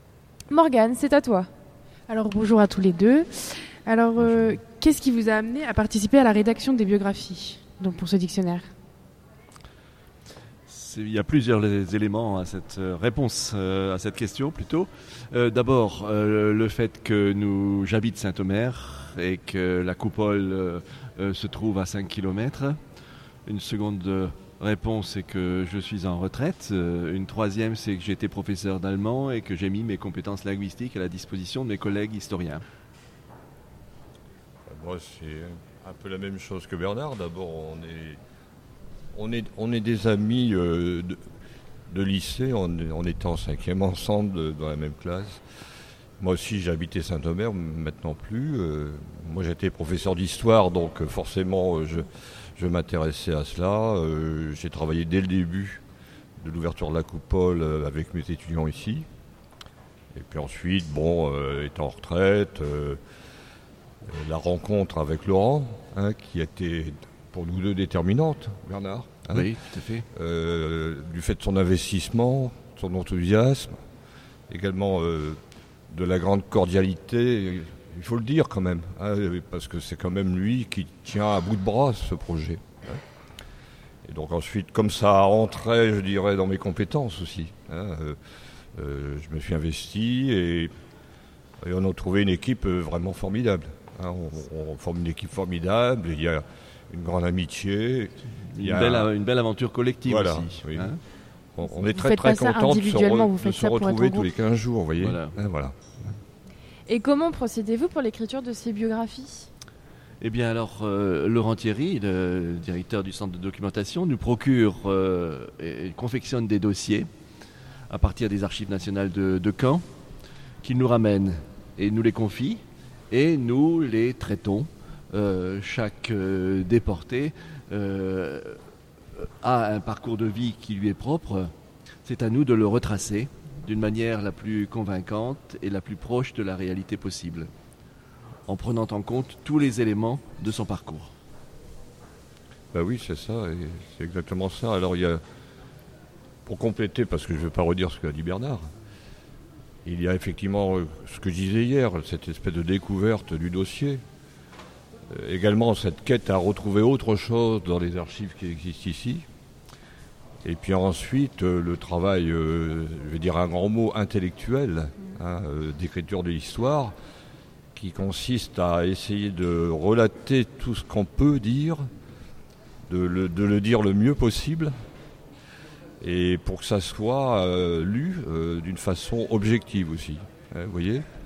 Morgane, c'est à toi. Alors bonjour à tous les deux. Alors euh, qu'est-ce qui vous a amené à participer à la rédaction des biographies donc pour ce dictionnaire? Il y a plusieurs éléments à cette euh, réponse à cette question plutôt. D'abord, le fait que nous j'habite Saint-Omer et que la coupole euh, se trouve à 5 km. Une seconde réponse, c'est que je suis en retraite. Euh, une troisième, c'est que été professeur d'allemand et que j'ai mis mes compétences linguistiques à la disposition de mes collègues historiens. Moi, c'est un peu la même chose que Bernard. D'abord, on est, des amis euh, de, lycée. On, on était en cinquième ensemble dans la même classe. Moi aussi, j'ai habité Saint-Omer, maintenant plus. Euh, moi, j'étais professeur d'histoire, donc euh, forcément, euh, je, m'intéressais à cela. j'ai travaillé dès le début de l'ouverture de la coupole avec mes étudiants ici. Et puis ensuite, bon, étant en retraite, la rencontre avec Laurent, hein, qui a été pour nous deux déterminante, Bernard. Hein. oui, tout à fait. du fait de son investissement, son enthousiasme, également de la grande cordialité, il faut le dire quand même, hein, parce que c'est quand même lui qui tient à bout de bras ce projet. Hein. Et donc ensuite, comme ça rentrait, je dirais, dans mes compétences aussi, hein, euh, euh, je me suis investi et, on a trouvé une équipe euh, vraiment formidable. On, forme une équipe formidable, il y a une grande amitié. Il y a une, belle, aventure collective aussi. On, est très très content de se, retrouver tous les 15 jours, vous voyez. Voilà. Et comment procédez-vous pour l'écriture de ces biographies? Eh bien alors, euh, Laurent Thierry, le directeur du centre de documentation, nous procure euh, et confectionne des dossiers à partir des archives nationales de, Caen, qu'il nous ramène et nous les confie, et nous les traitons. Euh, chaque déporté a un parcours de vie qui lui est propre, c'est à nous de le retracer d'une manière la plus convaincante et la plus proche de la réalité possible, en prenant en compte tous les éléments de son parcours. Ben oui, c'est ça, c'est exactement ça. Alors il y a, pour compléter, parce que je ne vais pas redire ce qu'a dit Bernard, il y a effectivement euh, ce que je disais hier, cette espèce de découverte du dossier, également cette quête à retrouver autre chose dans les archives qui existent ici. Et puis ensuite, euh, le travail, euh, je vais dire un grand mot, intellectuel, hein, d'écriture de l'histoire, qui consiste à essayer de relater tout ce qu'on peut dire, de le, dire le mieux possible, et pour que ça soit lu d'une façon objective aussi. Vous voyez